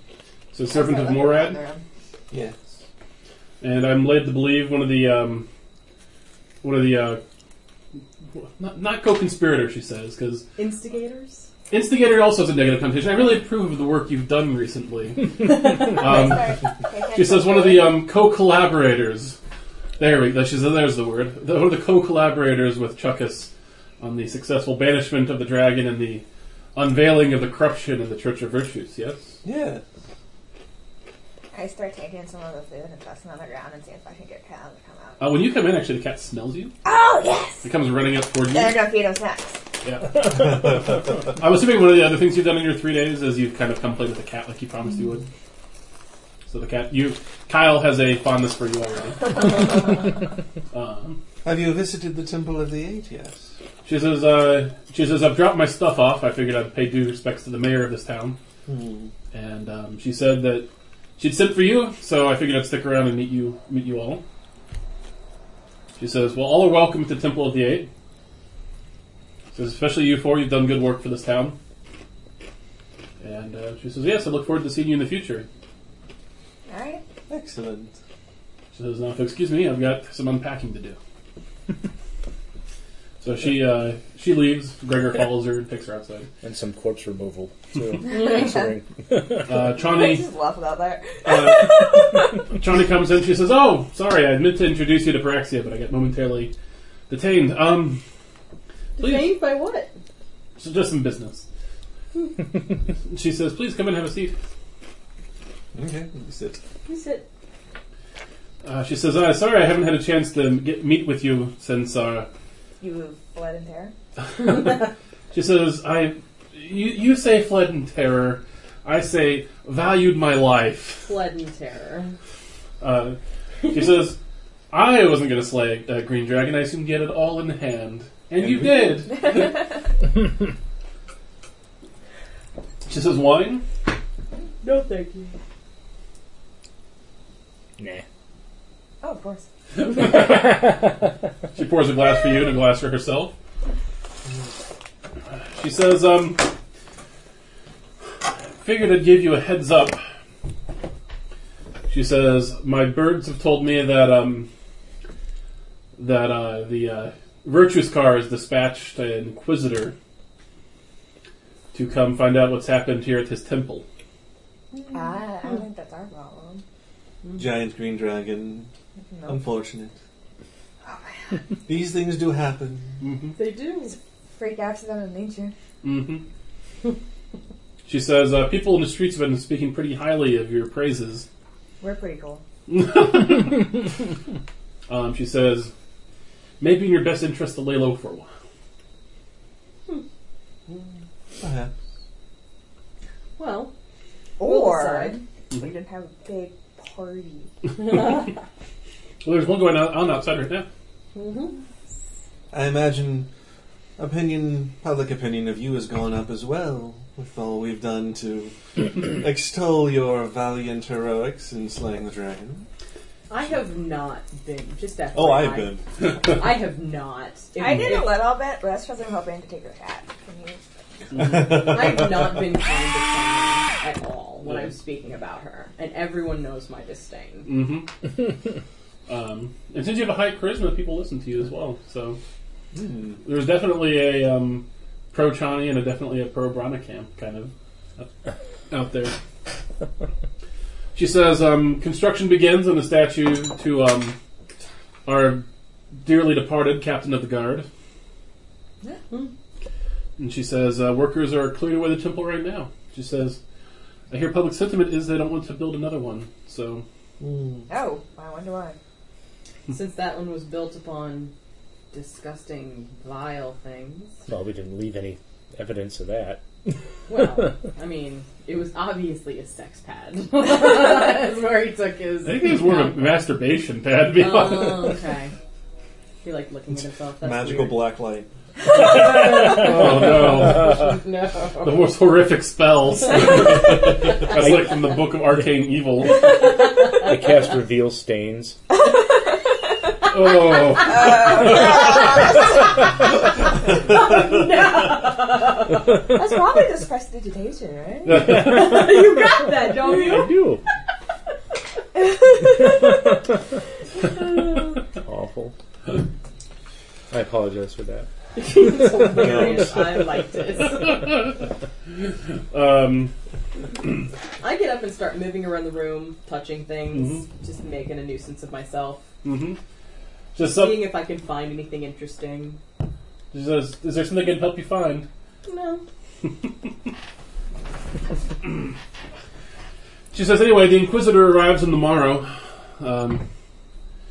So, servant of Morad. Yes. and I'm led to believe one of the um, one of the uh, not, not co-conspirator, she says, because Instigators? instigator also has a negative connotation. I really approve of the work you've done recently. um, she says one of the um, co-collaborators. There we. She says there's the word. The- One of the co-collaborators with Chuckus on the successful banishment of the dragon and the unveiling of the corruption in the Church of Virtues. Yes. Yeah. I start taking some of the food and tossing it on the ground and seeing if I can get Cal to come out. Uh, when you come in, actually, the cat smells you. Oh yes! It comes running up toward you. There are no feed him snacks. Yeah. I'm assuming one of the other things you've done in your three days is you've kind of come play with the cat like you promised you would. So the cat, you, Kyle has a fondness for you already. um, Have you visited the Temple of the Eight yet? she says, uh, she says, I've dropped my stuff off. I figured I'd pay due respects to the mayor of this town. Hmm. And um, she said that she'd sent for you, so I figured I'd stick around and meet you, meet you all. She says, well, all are welcome to Temple of the Eight. She says, especially you four, you've done good work for this town. And uh, she says, yes, I look forward to seeing you in the future. Alright. Excellent. She says, now, if you'll excuse me, I've got some unpacking to do. so she uh, she leaves. Gregor follows her and takes her outside. And some corpse removal, too. Answering. Uh, I Chani just laugh about that. Uh, Johnny comes in. She says, "Oh, sorry, I meant to introduce you to Paraxia, but I got momentarily detained. Um, Please. Detained by what? so just some business." she says, "Please come and have a seat." Okay, you sit. You sit. Uh, she says, uh, "Sorry, I haven't had a chance to get, meet with you since." Uh, You fled in terror. she says, "I, you, you say fled in terror. I say valued my life." Fled in terror. Uh, she says, "I wasn't going to slay a green dragon. I assumed you had it all in hand, and you did." she says, "Wine." No, thank you. nah. Oh, of course. She pours a glass for you and a glass for herself. She says, um, figured I'd give you a heads up. She says, my birds have told me that, um, that, uh, the, uh, Virtuous Car has dispatched an inquisitor to come find out what's happened here at his temple. Ah, I don't think that's our problem. Giant green dragon. No. Um, Unfortunate. Oh, These things do happen. Mm-hmm. They do. Freak accident of nature. Mm-hmm. she says, uh, people in the streets have been speaking pretty highly of your praises. We're pretty cool. Um, she says, maybe in your best interest to lay low for a while. Perhaps. Well, We'll Or decide. we can have a big party. Well, there's one going on outside right now. mm-hmm. I imagine opinion, public opinion of you has gone up as well with all we've done to extol your valiant heroics in slaying the dragon. I have not been. Just that. Oh, I've been. I have not. I did a little bit, but that's because I'm hoping to take a shot. Can you? I've not been kind to Simon at all when Yeah. I'm speaking about her, and everyone knows my disdain. Mm-hmm. um, and since you have a high charisma, people listen to you as well. So Hmm. there's definitely a um, pro Chani and a definitely a pro Bronacam kind of up- out there. She says, um, construction begins on a statue to um, our dearly departed captain of the guard. And she says, uh, workers are cleared away the temple right now. She says, I hear Hmm. public sentiment is they don't want to build another one. So Oh, I wonder why. since that one was built upon disgusting, vile things. Well, we didn't leave any evidence of that. Well, I mean, it was obviously a sex pad. That's where he took his. I think it was more of a masturbation pad, to be honest. Oh, okay. He like looking at himself. That's Magical weird. black light. Oh no. The no. most horrific spells. That's like from the Book of Arcane Evil. I cast reveal stains. Oh, That's probably just prestidigitation, right? you got that, don't you? I do. Awful. I apologize for that. it's hilarious. I liked it. um, I get up and start moving around the room, touching things, Mm-hmm. just making a nuisance of myself, hmm just seeing some, if I can find anything interesting. she says, is there something I can help you find? No. She says, anyway, the Inquisitor arrives on the morrow. Um,